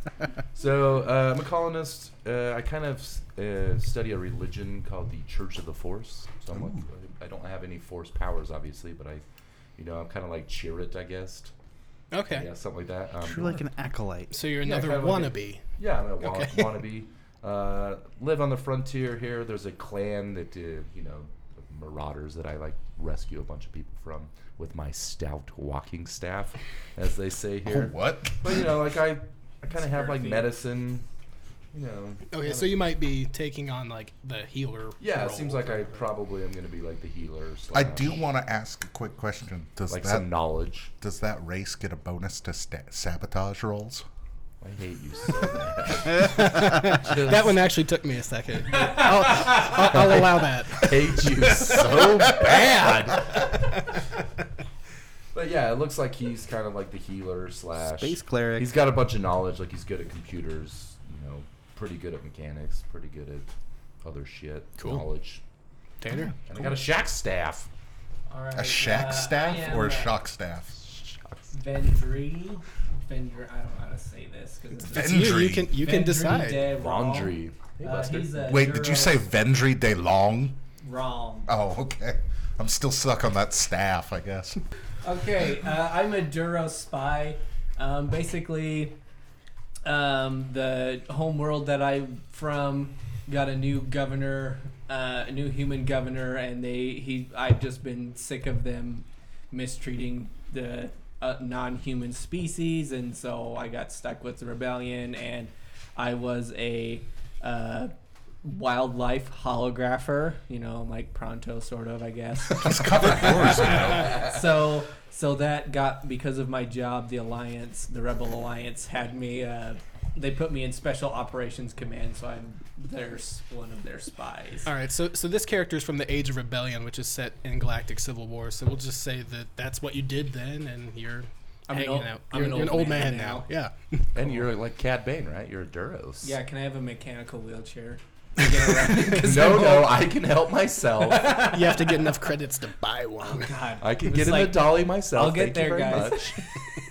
so uh, I'm a colonist. Uh, I kind of s- uh, study a religion called the Church of the Force. So I'm like, I don't have any force powers, obviously, but I, you know, I'm kind of like cheer it, I guess. Okay. Yeah, something like that. Um, You're like an acolyte. So you're Yeah, another kind of like a- wannabe. yeah, I'm a wa- Okay. wannabe. Uh, live on the frontier here. There's a clan that, uh, you know, marauders that I like rescue a bunch of people from with my stout walking staff, as they say Oh, here. what? But, you know, like I, I kind of have like medicine, you know. Oh, Okay, so you might be taking on like the healer. Yeah, it role. seems like I probably am going to be like the healer. I slash, do want to ask a quick question. Does Like that some knowledge. does that race get a bonus to sta- sabotage rolls? I hate you so much. that one actually took me a second. but I'll, I'll, I'll allow that. hate you so bad. but yeah, it looks like he's kind of like the healer slash Space cleric. He's got a bunch of knowledge. Like he's good at computers. You know, pretty good at mechanics. Pretty good at other shit. Cool. Knowledge. Tanner, And I got a shack staff. All right, A shack uh, I staff am, or a uh, shock staff? Vendry. Vendry. I don't know how to say this because you, you Vendry. can you can decide. Laundry. uh, Hey, Buster. Wait, did you say Vendry de Long? wrong? Oh, okay. I'm still stuck on that staff, I guess. Okay, uh, I'm a Duro spy. Um, basically, um, the home world that I'm from got a new governor, uh, a new human governor, and they he I've just been sick of them mistreating the uh, non-human species, and so I got stuck with the rebellion, and I was a uh, wildlife holographer, you know, like Pronto, sort of, I guess He's covered yours, you know. so so that got because of my job the alliance the rebel alliance had me uh, they put me in special operations command so i'm their s- one of their spies All right, so so this character is from the Age of Rebellion, which is set in Galactic Civil War. So we'll just say that that's what you did then, and you're I'm an hanging ol- out. I'm you're an you're old man, man now. now. Yeah. and you're like Cad Bane, right? You're a Duros. yeah can i have a mechanical wheelchair No, no, I can help myself. you have to get enough credits to buy one. god I can It's get in like, the dolly myself. I'll get Thank there, you very guys.